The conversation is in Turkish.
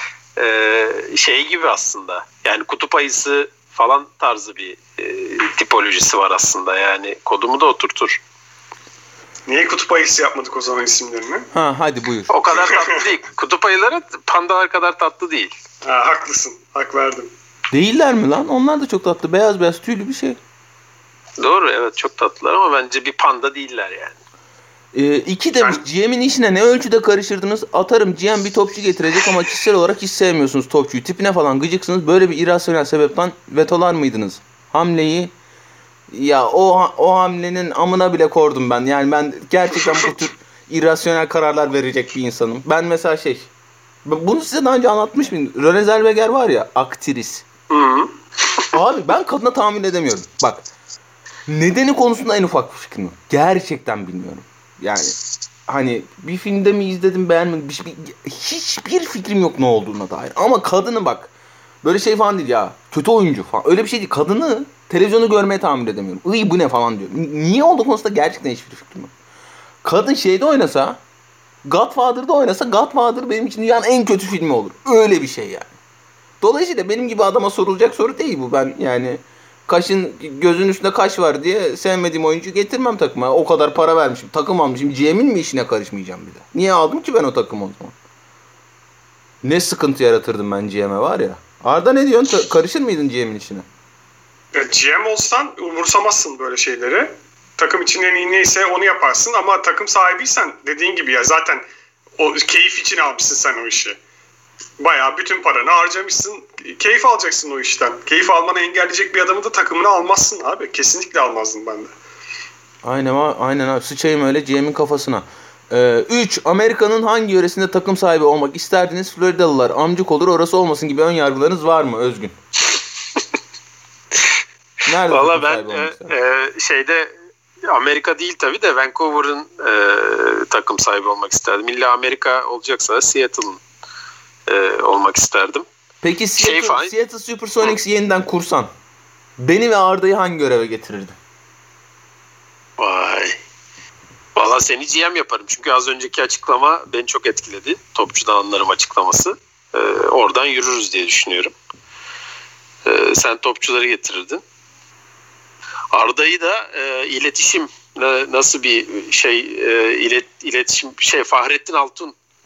e, şey gibi aslında. Yani kutup ayısı falan tarzı bir e, tipolojisi var aslında. Yani kodumu da oturtur. Niye kutup ayısı yapmadık o zaman isimlerini? ha hadi buyur. O kadar tatlı değil. Kutup ayıları pandalar kadar tatlı değil. Ha, haklısın. Hak verdim. Değiller mi lan? Onlar da çok tatlı. Beyaz beyaz tüylü bir şey. Doğru evet çok tatlılar ama bence bir panda değiller yani. E, iki demiş GM'in işine ne ölçüde karışırdınız? Atarım GM bir topçu getirecek ama kişisel olarak hiç sevmiyorsunuz topçuyu. Tipine falan gıcıksınız. Böyle bir irrasyonel sebepten vetolar mıydınız? Hamleyi ya o o hamlenin amına bile kordum ben. Yani ben gerçekten bu tür irrasyonel kararlar verecek bir insanım. Ben mesela şey bunu size daha önce anlatmış mıyım? Rene Zellweger var ya aktris. Hı. Abi ben kadına tahammül edemiyorum. Bak. Nedeni konusunda en ufak bir fikrim yok. Gerçekten bilmiyorum. Yani hani bir filmde mi izledim beğenmedim. Bir, bir, hiçbir fikrim yok ne olduğuna dair. Ama kadını bak. Böyle şey falan değil ya. Kötü oyuncu falan. Öyle bir şey değil. Kadını televizyonu görmeye tahammül edemiyorum. Iy bu ne falan diyor. Niye olduğu konusunda gerçekten hiçbir fikrim yok. Kadın şeyde oynasa Godfather'da oynasa Godfather benim için dünyanın en kötü filmi olur. Öyle bir şey yani. Dolayısıyla benim gibi adama sorulacak soru değil bu. Ben yani kaşın gözün üstünde kaş var diye sevmediğim oyuncu getirmem takıma. O kadar para vermişim. Takım almışım. GM'in mi işine karışmayacağım bir de? Niye aldım ki ben o takımı o zaman? Ne sıkıntı yaratırdım ben GM'e var ya. Arda ne diyorsun? Karışır mıydın GM'in işine? Ya, GM olsan umursamazsın böyle şeyleri. takım için en iyi neyse onu yaparsın ama takım sahibiysen dediğin gibi ya zaten o keyif için almışsın sen o işi. Bayağı bütün paranı harcamışsın. Keyif alacaksın o işten. Keyif almanı engelleyecek bir adamı da takımına almazsın abi. Kesinlikle almazdım ben de. Aynen aynen abi. Sıçayım öyle GM'in kafasına. 3. Amerika'nın hangi yöresinde takım sahibi olmak isterdiniz? Floridalılar amcık olur orası olmasın gibi ön yargılarınız var mı Özgün? Nerede Valla ben e, e, şeyde Amerika değil tabi de Vancouver'ın e, takım sahibi olmak isterdim. İlla Amerika olacaksa Seattle'ın e, olmak isterdim. Peki Seattle, şey Seattle Supersonics'i yeniden kursan beni ve Arda'yı hangi göreve getirirdin? Vay. Valla seni GM yaparım. Çünkü az önceki açıklama beni çok etkiledi. Topçudan anlarım açıklaması. Ee, oradan yürürüz diye düşünüyorum. Ee, sen topçuları getirirdin. Arda'yı da e, iletişim nasıl bir şey e, ilet, iletişim şey Fahrettin Altun